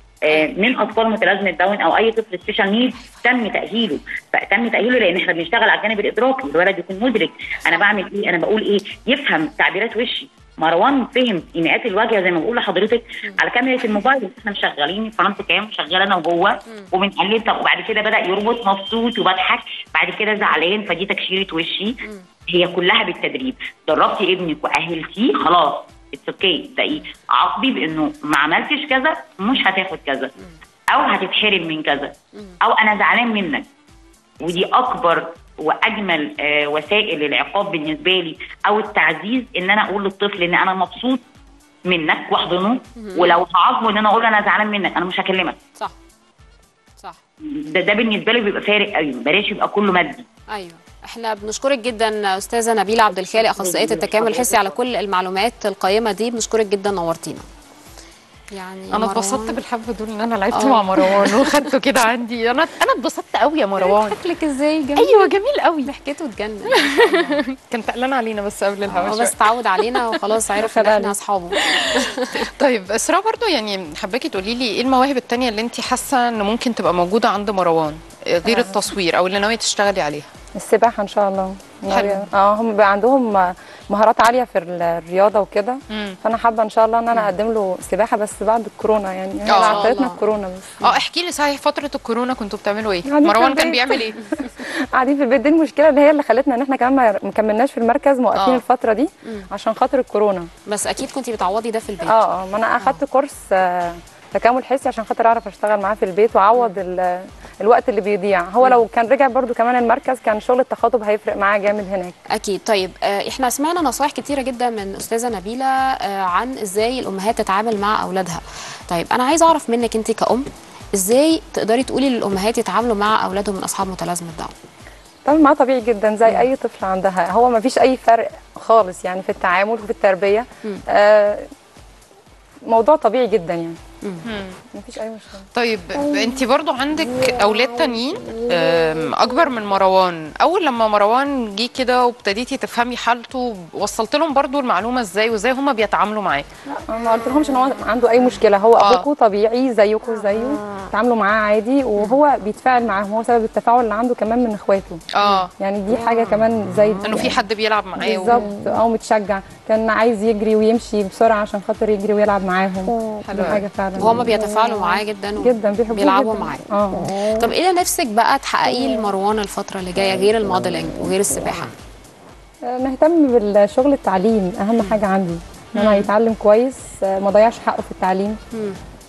آه، من أطفال متلازمة داون أو أي طفل سبيشال نيد تم تأهيله. فتم تأهيله لأن إحنا بنشتغل على الجانب الإدراكي الولد يكون مدرك. أنا بعمل إيه؟ أنا بقول إيه؟ يفهم تعبيرات وشي. مروان فهم إيماءات الوجه زي ما بقول لحضرتك على كاميرا الموبايل. إحنا مشغلين فرنت كام؟ شغاله أنا وهو. وبنقلب طب وبعد كده بدأ يربط مبسوط وبضحك. بعد كده زعلان فدي تكشيرة وشي. هي كلها بالتدريب. دربتي ابنك وأهلتيه خلاص. اتس أوكي ده إيه؟ عاقبي بإنه ما عملتش كذا مش هتاخد كذا. أو هتتحرم من كذا. أو أنا زعلان منك. ودي أكبر وأجمل آه وسائل العقاب بالنسبة لي أو التعزيز إن أنا أقول للطفل إن أنا مبسوط منك واحضنه. ولو هعاقبه إن أنا أقول أنا زعلان منك أنا مش هكلمك. صح. صح. ده ده بالنسبة لي بيبقى فارق قوي بلاش يبقى كله مادي. أيوه. إحنا بنشكرك جدا أستاذة نبيلة عبد الخالق أخصائية التكامل الحسي على كل المعلومات القيمة دي. بنشكرك جدا نورتينا. يعني أنا اتبسطت بالحبه دول إن أنا لعبت آه. مع مروان وخدته كده عندي. أنا أنا اتبسطت قوي يا مروان. شكلك إزاي؟ جميل. أيوه جميل قوي. ضحكته تجنن كان تقلان علينا بس قبل الهوا هو شوية. بس تعود علينا وخلاص عرف إن إحنا أصحابه. طيب إسراء برضو يعني حباكي تقولي لي إيه المواهب التانية اللي انت حاسة إن ممكن تبقى موجودة عند مروان؟ آه، غير التصوير أو اللي ناوية تشتغلي عليها. السباحة إن شاء الله. حلو. آه هم بقى عندهم مهارات عالية في الرياضة وكده. فأنا حابة إن شاء الله إن أنا أقدم له سباحة بس بعد الكورونا يعني هي آه. شاء عطلتنا. الكورونا بس آه احكي لي صحيح فترة الكورونا كنتوا بتعملوا إيه مروان كان. بيعمل إيه قاعدين في البيت دي المشكلة اللي هي اللي خلتنا إن إحنا كمان ما كملناش في المركز موقفين آه. الفترة دي عشان خاطر الكورونا بس أكيد كنتي بتعوضي ده في البيت آه آه ما أنا أخدت كورس آه، تكامل حسي عشان خاطر أعرف أشتغل معاه في البيت وأعوض ال- الوقت اللي بيضيع. هو لو كان رجع برضو كمان المركز كان شغل التخاطب هيفرق معاه جامد هناك. أكيد. طيب آه، إحنا سمعنا نصايح كتيرة جدا من أستاذة نبيلة آه، عن إزاي الأمهات تتعامل مع أولادها. طيب أنا عايزة أعرف منك أنت كأم إزاي تقدري تقولي للأمهات يتعاملوا مع أولادهم من أصحاب متلازمة داون طبعا معاه طبيعي جدا زي أي طفل عندها. هو ما فيش أي فرق خالص يعني في التعامل وفي التربية. آه موضوع طبيعي جدا يعني. ما فيش أي مشكلة. طيب انت برضو عندك أولاد تانيين؟ أكبر من مروان. أول لما مروان جه كده وابتديتي تفهمي حالته وصلت لهم برضو المعلومة إزاي وإزاي هما بيتعاملوا معاه؟ أنا ما قلت لهمش إن هو عنده أي مشكلة. هو آه. أبوكوا طبيعي زيكم زيه تعاملوا معاه عادي وهو بيتفاعل معاهم. هو سبب التفاعل اللي عنده كمان من إخواته. آه. يعني دي حاجة كمان زي إنه في حد بيلعب معاه. بالظبط. أو متشجع كان عايز يجري ويمشي بسرعة عشان خاطر يجري ويلعب معاهم. حلو. حاجة فعلا. وهم بيتفاعلوا معاه جدا جدا بيحبوه بيلعبوا. معاه. آه. طب إيه اللي نفسك بقى تحققيه لمروان الفترة اللي جاية غير الموديلنج وغير السباحة؟ نهتم بالشغل التعليم. أهم حاجة عندي إن أنا يتعلم كويس آه، ما ضيعش حقه في التعليم.